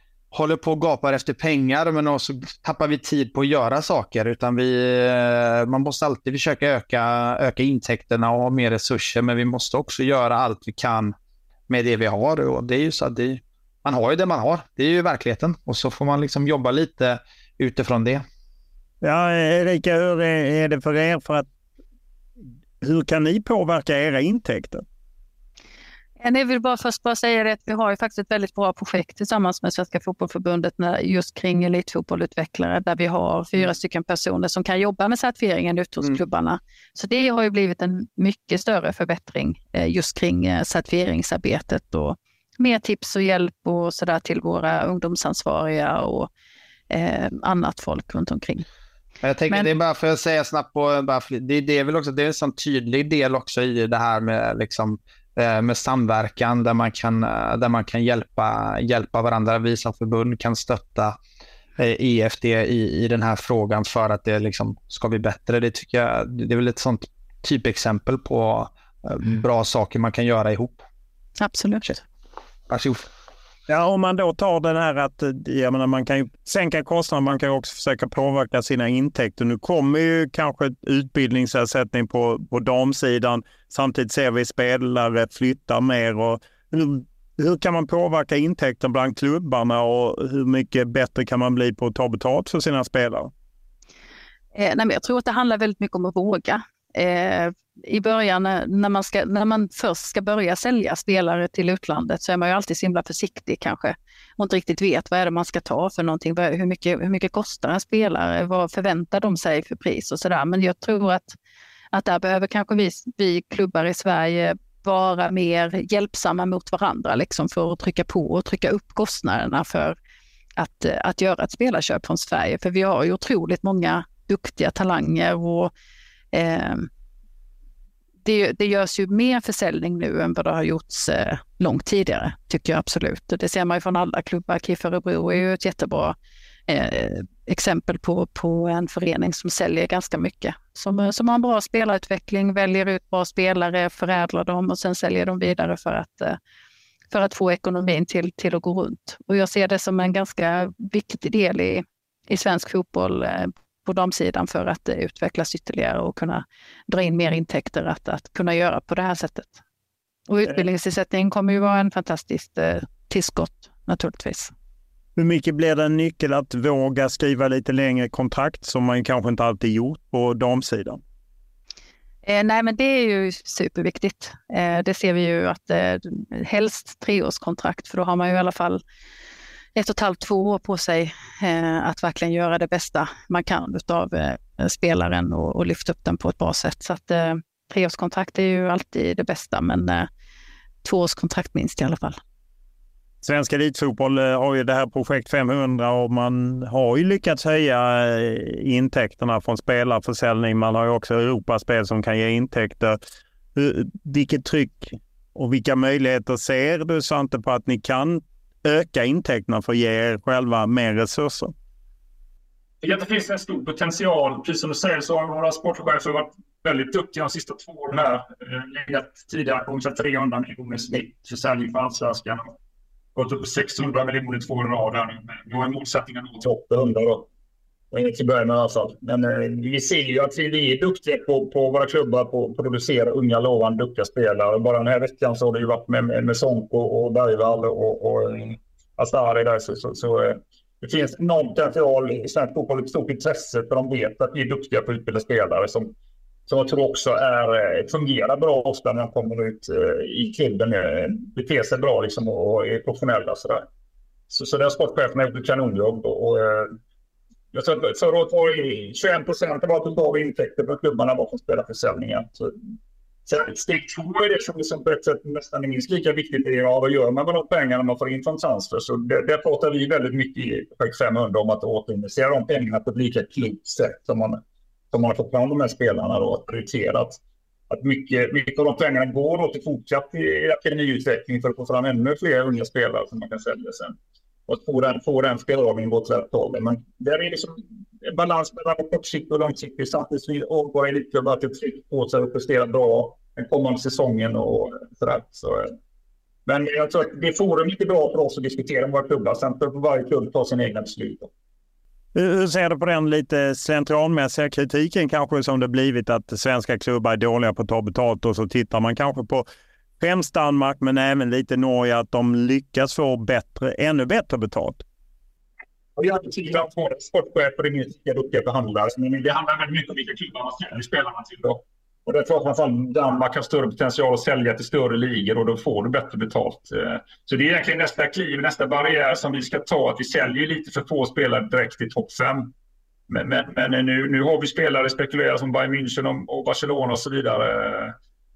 håller på och gapar efter pengar men också tappar vi tid på att göra saker. Utan vi, eh, man måste alltid försöka öka, öka intäkterna och ha mer resurser men vi måste också göra allt vi kan med det vi har. Och det är ju så att det, man har ju det man har. Det är ju verkligheten och så får man liksom jobba lite utifrån det. Ja, Erika, hur är det för er? För att, hur kan ni påverka era intäkter? Jag vill bara först bara säga att vi har ju faktiskt ett väldigt bra projekt tillsammans med Svenska Fotbollförbundet just kring elitfotbollutvecklare där vi har fyra mm. stycken personer som kan jobba med certifieringen ute hos mm. klubbarna. Så det har ju blivit en mycket större förbättring eh, just kring eh, certifieringsarbetet och mer tips och hjälp och sådär till våra ungdomsansvariga och eh, annat folk runt omkring. Jag tänker, Men... det är bara för att säga snabbt på, bara för, det, det är väl också, det är en sån tydlig del också i det här med liksom med samverkan där man kan, eh, där man kan hjälpa, hjälpa varandra. Vi som förbund kan stötta EFD eh, e i, i den här frågan för att det liksom ska bli bättre. Det tycker jag, det är väl ett sånt typexempel på bra saker man kan göra ihop. Absolut. Varsågod. Ja, om man då tar den här att eh, jag menar, man kan ju sänka kostnader, man kan också försöka påverka sina intäkter. Nu kommer ju kanske utbildningsersättning på, på damsidan. Samtidigt ser vi spelare flytta mer. Och hur, hur kan man påverka intäkten bland klubbarna och hur mycket bättre kan man bli på att ta betalt för sina spelare? Eh, nej, men jag tror att det handlar väldigt mycket om att våga. Eh, I början eh, när man, ska, när man först ska börja sälja spelare till utlandet så är man ju alltid så himla försiktig kanske och inte riktigt vet vad är det man ska ta för någonting. Hur mycket, hur mycket kostar en spelare? Vad förväntar de sig för pris och sådär. Men jag tror att, att där behöver kanske vi, vi klubbar i Sverige vara mer hjälpsamma mot varandra liksom för att trycka på och trycka upp kostnaderna för att, att göra ett spelarköp från Sverige. För vi har ju otroligt många duktiga talanger och eh, det, det görs ju mer försäljning nu än vad det har gjorts eh, långt tidigare, tycker jag absolut. Det ser man ju från alla klubbar. KIF Örebro är ju ett jättebra eh, exempel på, på en förening som säljer ganska mycket. Som, eh, som har en bra spelarutveckling, väljer ut bra spelare, förädlar dem och sen säljer de vidare för att, eh, för att få ekonomin till, till att gå runt. Och jag ser det som en ganska viktig del i, i svensk fotboll eh, på damsidan för att eh, utvecklas ytterligare och kunna dra in mer intäkter att, att kunna göra på det här sättet. Och utbildningsersättningen kommer ju vara en fantastiskt eh, tillskott naturligtvis. Hur mycket blir det en nyckel att våga skriva lite längre kontrakt som man kanske inte alltid gjort på damsidan? Eh, nej, men det är ju superviktigt. Eh, det ser vi ju att eh, helst treårskontrakt, för då har man ju i alla fall ett och ett halvt, två år på sig eh, att verkligen göra det bästa man kan av eh, spelaren och, och, lyfta upp den på ett bra sätt. Så att eh, treårskontrakt är ju alltid det bästa, men eh, tvåårskontrakt minst i alla fall. Svensk elitfotboll eh, har ju det här projekt 500 och man har ju lyckats höja eh, intäkterna från spelarförsäljning. Man har ju också Europaspel som kan ge intäkter. Vilket tryck och vilka möjligheter ser du Svante på att ni kan öka intäkterna för att ge er själva mer resurser? Jag tycker att det finns en stor potential. Precis som du säger så har våra sportchefer varit väldigt duktiga de sista två åren här. Eh, legat tidigare på ungefär 300 miljoner snitt försäljning för allsvenskan. Gått upp på 600 miljoner två år i rad Nu har målsättningen till 800 då. Inget till början med i alla fall. Men eh, vi ser ju att vi är duktiga på, på våra klubbar på att producera unga lovande duktiga spelare. Bara den här veckan så har det ju varit med, med, med Sonko och Bergvall och, och och eh, Astari där. Så, så, så eh, det finns någon potential i svensk fotboll, ett stort intresse för de vet att vi är duktiga på att utbilda spelare som, som jag tror också är, eh, fungerar bra ofta när de kommer ut eh, i klubben. Eh, Beter sig bra liksom och är professionella. Så, där. så, så där har sportcheferna gjort ett kanonjobb. Och, och, jag tror att förra året var det 21 procent av totala intäkter för klubbarna var från spelarförsäljningen. Så, steg två är det som liksom på ett sätt nästan är minst lika viktigt. Är vad gör man med de pengarna man får in från transfer? Så det, där pratar vi väldigt mycket i projekt 500 om att återinvestera de pengarna på ett lika klokt sätt som man, som man har fått fram de här spelarna Att prioriterat. Att mycket, mycket av de pengarna går då till fortsatt akademiutveckling för att få fram ännu fler unga spelare som man kan sälja sen och får den, få den speldragningen gå åt rätt håll. Men där är liksom en balans mellan kortsiktigt och långsiktigt. Samtidigt som våra elitklubbar har ett tryck på sig att prestera bra den kommande säsongen och sådär. Så, eh, men jag tror att det forumet är bra för oss att diskutera med våra klubbar. Sen får varje klubb ta sina egna beslut. Hur ser du på den lite slentrianmässiga kritiken kanske som det blivit att svenska klubbar är dåliga på att ta betalt och så tittar man kanske på främst Danmark men även lite Norge, att de lyckas få bättre, ännu bättre betalt? Och jag tycker att våra sportchefer är minst duktiga behandlare. Men det handlar väldigt mycket om vilka klubbar man säljer spelarna till. Då. Och det tror jag framförallt Danmark har större potential att sälja till större ligor och då får du bättre betalt. Eh. Så det är egentligen nästa kliv, nästa barriär som vi ska ta. Att vi säljer lite för få spelare direkt i topp 5. Men, men, men, nu, nu har vi spelare spekulerar som Bayern München och Barcelona och så vidare.